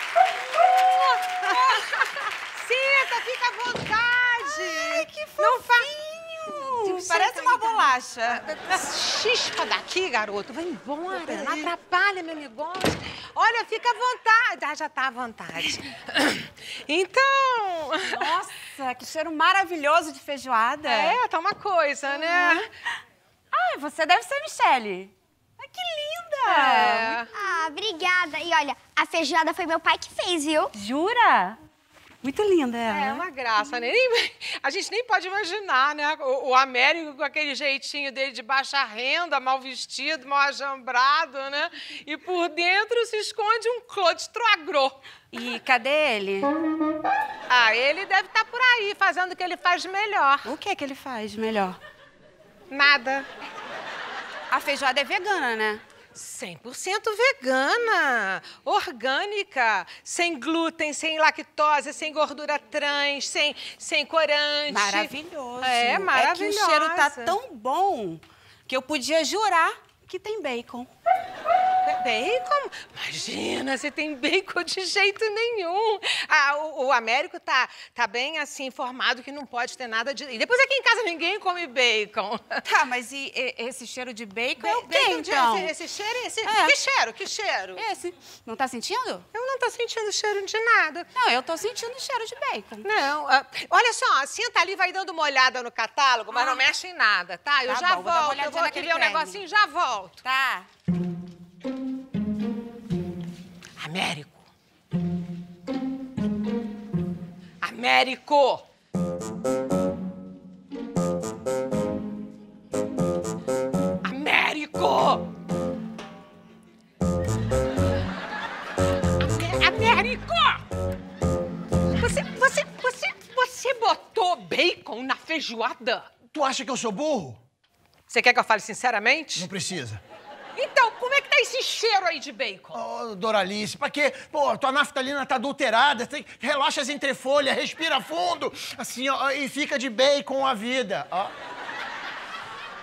Senta, fica à vontade. Ai, que fofinho. Parece uma bolacha. Chispa daqui, garoto. Vai embora. Não atrapalha meu negócio. Olha, fica à vontade. Ah, já tá à vontade. Então... Nossa, que cheiro maravilhoso de feijoada. É, tá uma coisa, né? Ai, você deve ser Michele. Ai, que linda! É. Ah, obrigada. E olha, a feijoada foi meu pai que fez, viu? Jura? Muito linda ela. É uma graça, né? Nem- a gente nem pode imaginar, né? O, o Américo com aquele jeitinho dele de baixa renda, mal vestido, mal ajambrado, né? E por dentro se esconde um Claude Troagro. E cadê ele? Ah, ele deve estar por aí, fazendo o que ele faz melhor. O que que ele faz melhor? Nada. A feijoada é vegana, né? 100% vegana, orgânica, sem glúten, sem lactose, sem gordura trans, sem, sem corante. Maravilhoso. É, É maravilhosa. que o cheiro tá tão bom que eu podia jurar que tem bacon. Bacon? Imagina, você tem bacon de jeito nenhum. Ah, o, o Américo tá, tá bem assim informado que não pode ter nada de. E depois aqui em casa ninguém come bacon. Tá, mas e, e- esse cheiro de bacon é o Bacon de- então? Esse, esse cheiro, esse. É. Que cheiro? Que cheiro? Esse. Não tá sentindo? Eu não tô sentindo cheiro de nada. Não, eu tô sentindo cheiro de bacon. Não, ah, olha só, senta ali, vai dando uma olhada no catálogo, mas Ah. não mexe em nada, tá? Eu Tá já bom, vou volto. olhadinha eu vou aqui ver um negocinho, já volto. Tá. Américo. Américo! Américo! Amé- Américo! Você, você, você, você botou bacon na feijoada? Tu acha que eu sou burro? Você quer que eu fale sinceramente? Não precisa. Então, como é tá esse cheiro aí de bacon? Ô, Doralice, pra quê? Pô, tua naftalina tá adulterada. Tem... Relaxa as entrefolhas, respira fundo. Assim, ó, e fica de bacon a vida. Ó.